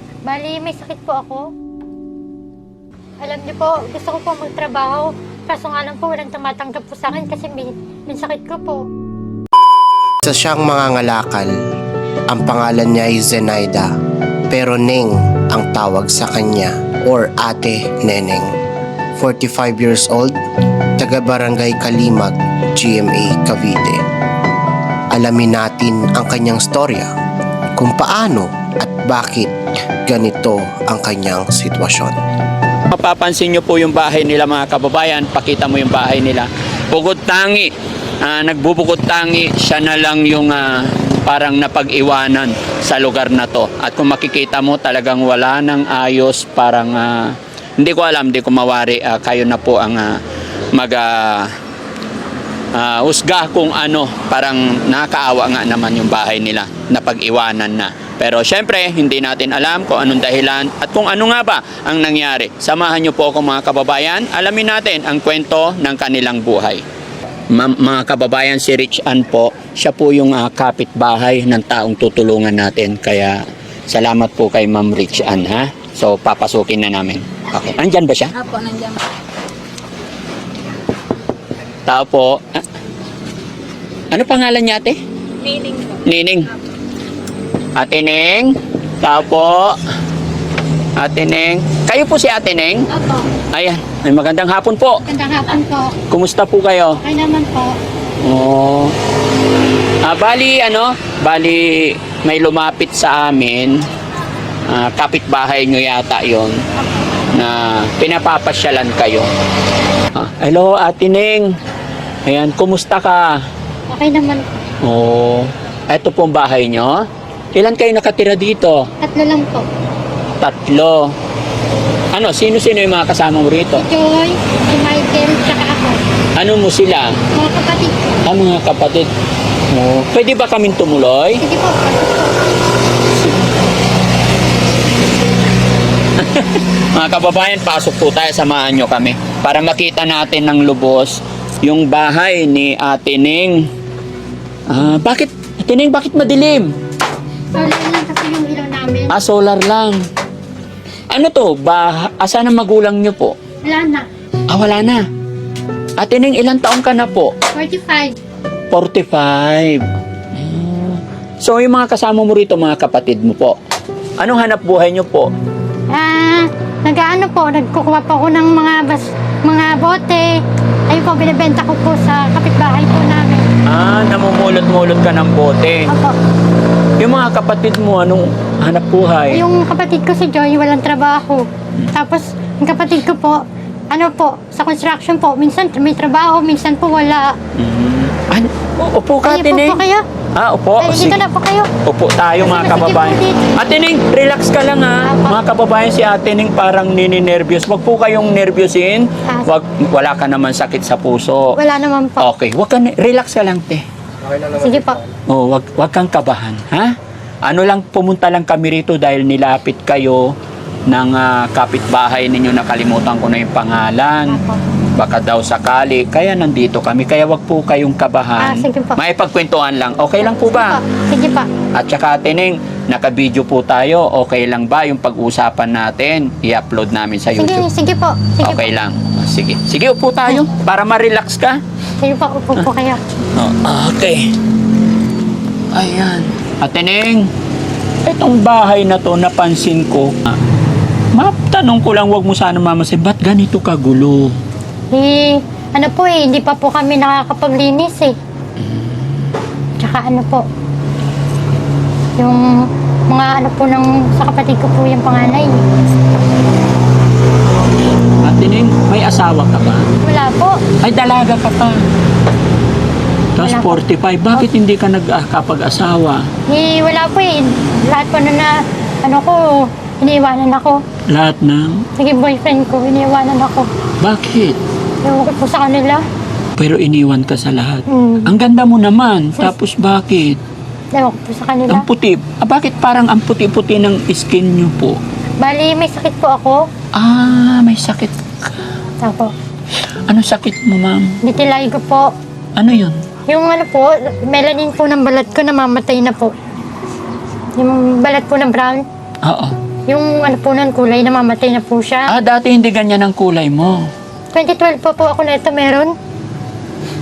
Bali, may sakit po ako. Alam niyo po, gusto ko po magtrabaho. Kaso nga lang po, walang tumatanggap po sa akin kasi may, may sakit ko po. Sa siyang mga ngalakal, ang pangalan niya ay Zenaida, pero Ning ang tawag sa kanya or Ate Neneng. 45 years old, taga Barangay Kalimag, GMA Cavite. Alamin natin ang kanyang storya, kung paano at bakit ganito ang kanyang sitwasyon. Mapapansin nyo po yung bahay nila mga kababayan, pakita mo yung bahay nila. Bukod tangi, ah, nagbubukod tangi, siya na lang yung ah, parang napag-iwanan sa lugar na to. At kung makikita mo talagang wala ng ayos, parang ah, hindi ko alam, hindi ko mawari, ah, kayo na po ang ah, mag ah, ah, husga kung ano, parang nakakaawa nga naman yung bahay nila na pag-iwanan na. Pero syempre, hindi natin alam kung anong dahilan at kung ano nga ba ang nangyari. Samahan niyo po ako mga kababayan, alamin natin ang kwento ng kanilang buhay. Ma- mga kababayan, si Rich Ann po, siya po yung ah, kapitbahay ng taong tutulungan natin. Kaya salamat po kay Ma'am Rich Ann, ha? So, papasukin na namin. Okay. Andyan ba siya? Apo, nandiyan. Tao po. Ah, ano pangalan niya ate? Po. Nining. Ate Ning. Tao po. Ate Ning. Kayo po si Ate Ning? Opo, Ayan. Ay magandang hapon po. gandang hapon po. Kumusta po kayo? Okay naman po. Oh. Ah, bali ano? Bali may lumapit sa amin. Ah, kapitbahay nyo yata 'yon na pinapapasyalan kayo. Ah, hello, Ate Ning. Ayan, kumusta ka? Okay naman po. Oh, ito pong bahay nyo. Ilan kayo nakatira dito? Tatlo lang po. Tatlo. Ano, sino-sino yung mga kasama mo rito? Si Joy, si Michael, tsaka ako. Ano mo sila? Mga kapatid ko. Ah, mga kapatid. Oh, pwede ba kaming tumuloy? Sige po, pasok po. Mga kababayan, pasok po tayo, samahan nyo kami. Para makita natin ng lubos yung bahay ni Ate Ning. Ah, bakit? Ate Ning, bakit madilim? Solar lang kasi yung ilaw namin. Ah, solar lang. Ano to? Ba, asan ang magulang nyo po? Wala na. Ah, wala na. Ate Ning, ilang taon ka na po? 45. 45. Ah. So, yung mga kasama mo rito, mga kapatid mo po. Anong hanap buhay nyo po? Ah, nag-ano po, nagkukuha po ako ng mga bas, mga bote. Ayun po, binibenta ko po sa kapitbahay po namin. Ah, namumulot-mulot ka ng bote. Opo. Yung mga kapatid mo, anong hanap buhay? Yung kapatid ko si Joy, walang trabaho. Tapos, yung kapatid ko po, ano po, sa construction po, minsan may trabaho, minsan po wala. Mm. An, upo ka, Ay, Ate po kayo. Ah, upo. Ay, dito sige. na po kayo. Upo tayo Sige, mga sige kababayan. po dito. Ate Ning, relax ka lang ha. Apo. Mga kababayan, si Ate Ning parang nininervyos. Wag po kayong nervyosin. Ah. Wag, wala ka naman sakit sa puso. Wala naman po. Okay, wag ka, ni- relax ka lang, te. Sige po. Oh, wag, wag kang kabahan, ha? Ano lang, pumunta lang kami rito dahil nilapit kayo ng ah, kapitbahay ninyo. Nakalimutan ko na yung pangalan. Apo. Baka daw sakali. Kaya nandito kami. Kaya wag po kayong kabahan. Ah, sige po. May pagkwentuhan lang. Okay lang po ba? Sige po. At saka Tineng, naka-video po tayo. Okay lang ba yung pag-usapan natin? I-upload namin sa Sige, YouTube. sige po. Sige Okay po. lang. Sige. Sige, upo tayo. Para ma-relax ka. Sige po, upo po kayo. Oh, okay. Ayan. Ate Neng, itong bahay na to, napansin ko. Ah, Matanong ko lang, wag mo sana mamasin, ba't ganito kagulo? Eh, ano po eh, hindi pa po kami nakakapaglinis eh. Tsaka ano po, yung mga ano po ng, sa kapatid ko po yung panganay. Ate Neng, may asawa ka ba? Wala po. Ay, dalaga ka pa. Tapos Wala po. 45, bakit hindi ka nagkapag-asawa? Eh, wala po eh. Lahat po na na, ano ko, iniiwanan ako. Lahat ng, Sige, boyfriend ko, iniiwanan ako. bakit? Ewan ko po sa kanila. Pero iniwan ka sa lahat. Hmm. Ang ganda mo naman, tapos bakit? Ewan ko po sa kanila. Ang puti, ah, bakit parang ang puti-puti ng skin nyo po? Bali, may sakit po ako. Ah, may sakit ka. Ako, Ano sakit mo, ma'am? vitiligo po. Ano yun? Yung ano po, melanin po ng balat ko namamatay na po. Yung balat po ng brown. Oo. Yung ano po nun, kulay na mamatay na po siya. Ah, dati hindi ganyan ang kulay mo. 2012 po po ako na ito meron.